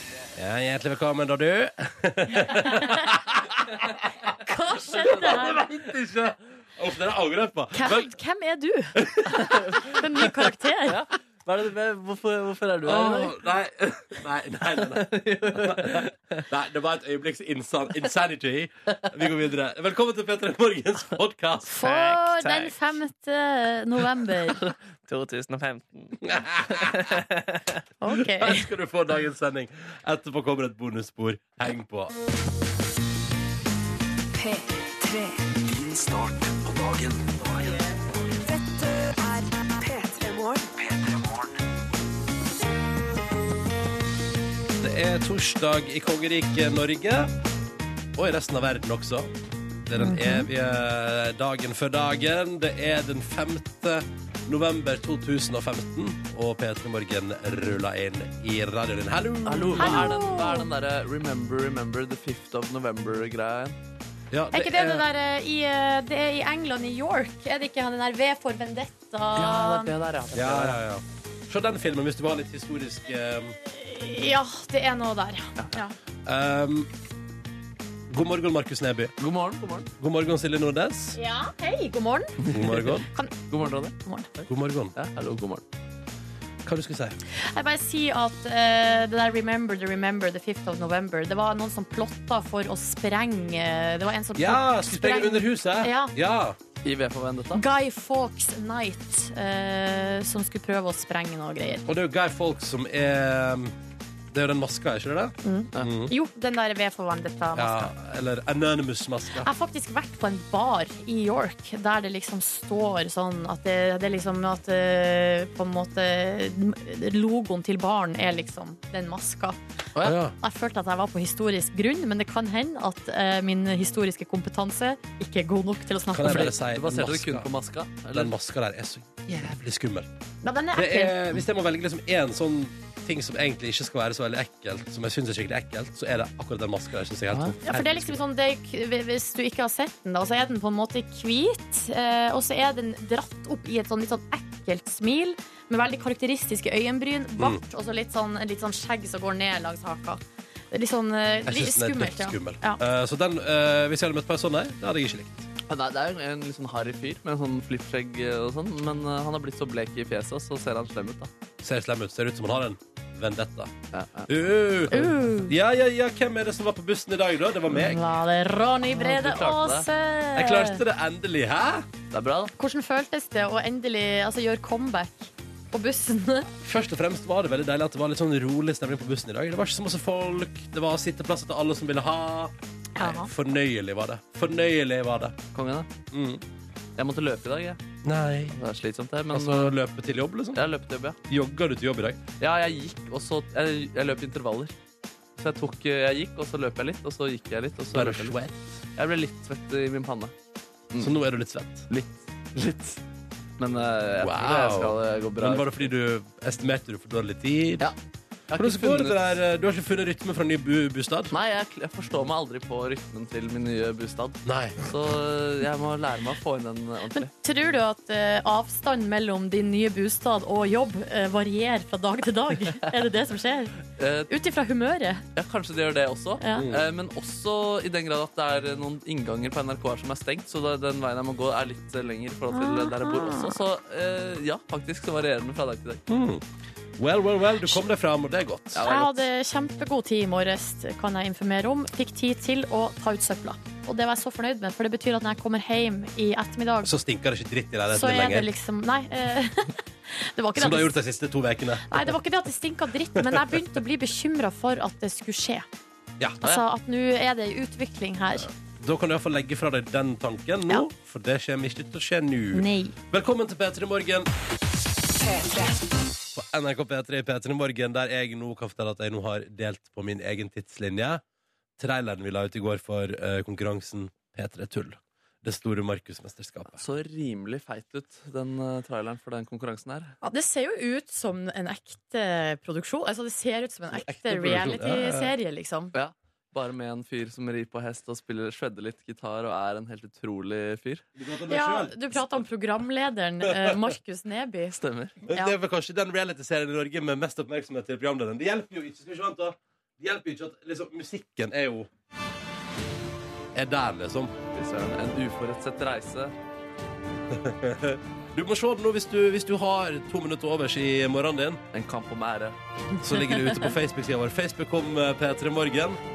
Ja, hjertelig velkommen, da, du. Hva skjedde her? Veit ikke! Uff, den angrer jeg på. Hvem, hvem er du? En ny karakter? Hva er det, hva- hvorfor, hvorfor er du her? i Åh, dag? nei. Nei, nei, nei, nei. nei. Det var et øyeblikks insan insanity. Vi går videre. Velkommen til P3 Morgens podkast. For Takk, den takk. 5. november. 2015. OK. Her skal du få dagens sending. Etterpå kommer et bonusspor. Heng på. P3. Din start på dagen. Dette er P3 Morgen. P3 Morgen. Det er torsdag i kongeriket Norge. Og i resten av verden også. Det er den Mhm. evige dagen før dagen. Det er den 5. november 2015, og P3 Morgen ruller inn i radioen din. Hallo! Hallo, hva er Hallo! den, hva er den derre Remember, remember the 5th of November-greia? Ja, Er ikke det det der eh, i, eh, det er i England, i York? Er det ikke han den der V for vendetta? det der, ja. Ja, ja, ja. Se den filmen hvis du vil ha litt historisk eh, Ja, det er noe der. Ja. ehm, God morgen, Markus Neby. God morgen, god morgen. God morgen, Silje Nordnes. ja. Hei, god morgen. God morgen. God morgen, Ronny. God morgen. Ja, hallo, god morgen. Hva du skulle si? Jeg bare sier at eh, det der Remember the Remember the 5th of November Det var noen som plotta for å sprenge eh, Det var en som Ja, skulle sprenge under huset. Ja. ja. I V for Vendetta. Guy Fawkes Night eh, som skulle prøve å sprenge noe greier. Og det er jo Guy Fawkes som er Det er jo den maska, er ikke det det? Mm. Jo, den der V for vendetta-maska. Ja, eller Anonymous-maska. Jeg har faktisk vært på en bar i York der det liksom står sånn at det, det er liksom at eh, på en måte logoen til baren er liksom den maska. Å, ja. Ja. Jeg følte at jeg var på historisk grunn, men det kan hende at eh, min historiske kompetanse ikke er god nok til å Kan snakke jeg om bare det. si Du baserte det maska. kun på maska? Den Eller? maska der er så jævlig skummel. Ja, den er Det ekkel. er, hvis jeg må velge liksom én sånn ting som egentlig ikke skal være så veldig ekkelt, som jeg syns er skikkelig ekkelt, så er det akkurat den maska der. Synes jeg er helt Ja, for det er liksom sånn det, er k- Hvis du ikke har sett den, da, så er den på en måte hvit. Eh, og så er den dratt opp i et sånn litt sånn ekkelt smil med veldig karakteristiske øyenbryn, Mm. bart og så litt sånn, litt sånn skjegg som går ned langs haka. Litt sånn eh, Jeg litt synes den er skummelt. dødsskummel. Ja. Ja. Eh, så den, eh, hvis jeg hadde møtt på en sånn, nei, det hadde jeg ikke likt. Ja, Nei, det er jo en litt sånn harry fyr med en sånn flippskjegg og sånn, men eh, han har blitt så blek i fjeset, så ser han slem ut, da. Ser slem ut. Ser ut som han har en vendetta. Ja, ja. Uh, Uh. Ja, ja, ja, hvem er det som var på bussen i dag, da? Det var meg. Var det Ronny Brede du klarte Aase? Jeg klarte det endelig, hæ? Det er bra, da. Hvordan føltes det å endelig altså, gjøre comeback på bussen? Først og fremst var det veldig deilig at det var litt sånn rolig stemning på bussen i dag. Det var ikke så masse folk. Det var sitteplasser til alle som ville ha. Ja. Nei, fornøyelig var det. Fornøyelig var det. Kongen, da. Mm. Jeg måtte løpe i dag, jeg. Nei. Det er slitsomt, det, men eh, Altså løpe til jobb, liksom? jeg har løpt jobb, ja. Jogger du til jobb i dag? Ja, jeg gikk, og så Jeg, jeg løp intervaller. Så jeg, tok, jeg gikk, og så løp jeg litt, og så gikk jeg litt. Og så Var du løp jeg, litt. jeg ble litt svett i min panne. Mm. Så nå er du litt svett. Litt. Litt. Men eh, jeg tror det Wow. skal eh, gå bra. Men var det fordi du estimerte du for dårlig tid? Ja. Jeg har Hvordan ikke går det funnet- der? eh, Du har ikke funnet rytmen fra ny bu bostad? Nei, jeg, jeg forstår meg aldri på rytmen til min nye bostad. Nei. Så eh, jeg må lære meg å få inn den eh, Men ordentlig. tror du at eh, avstanden mellom din nye bostad og jobb eh, varierer fra dag til dag? er det det som skjer? Eh, Ut ifra humøret. ja, kanskje det gjør det også. Ja. Eh, men også i den grad at det er eh, noen innganger på NRK her som er stengt, så da- den veien jeg må gå, er litt eh, lenger i forhold til eh, der jeg bor også. Så eh, ja, faktisk så varierer den fra dag til dag. Mm. Well, well, well, du kom deg fram, og det er godt. Ja, det er Jeg godt. hadde kjempegod tid i morges, kan jeg informere om. Fikk tid til å ta ut søpla. Og det var jeg så fornøyd med, for det betyr at når jeg kommer hjem i ettermiddag, Så stinker det ikke dritt i så leiligheten din er det lenger. liksom Nei. eh, det var ikke Som du har det at det, gjort de siste to ukene. nei, det var ikke det at det stinka dritt, men jeg begynte å bli bekymra for at det skulle skje. Ja. Altså at nå er det en utvikling her. Da kan du iallfall legge fra deg den tanken nå, Ja. for det kommer ikke til å skje nå. Nei. Velkommen til P3 Morgen. På NRK P3 i P3 Morgen, der jeg nå kan fortelle at jeg nå har delt på min egen tidslinje. Traileren vi la ut i går for eh, konkurransen P3 Tull. Det store Markusmesterskapet. så rimelig feit ut, den eh, traileren for den konkurransen her. Ja, det ser jo ut som en ekte produksjon. Altså, det ser ut som en En ekte, ekte produksjon, ja, ja, ja. reality-serie, liksom. Bare med en fyr som rir på hest og spiller shredder litt gitar og er en helt utrolig fyr. Du prater om deg Ja, selv. du prata om programlederen eh, Markus Neby. Stemmer. Ja. Det er vel kanskje den reality-serien i Norge med mest oppmerksomhet til programlederen. Det hjelper jo ikke, skal vi ikke vente da. Det hjelper jo ikke at liksom, musikken er jo Er der, liksom. Fy søren, En uforutsett reise. Du må se den nå hvis du, hvis du har to minutter overs i morgenen din. En kamp om ære. Så ligger det ute på Facebook-sida vår. Facebook kom eh, P3 Morgen.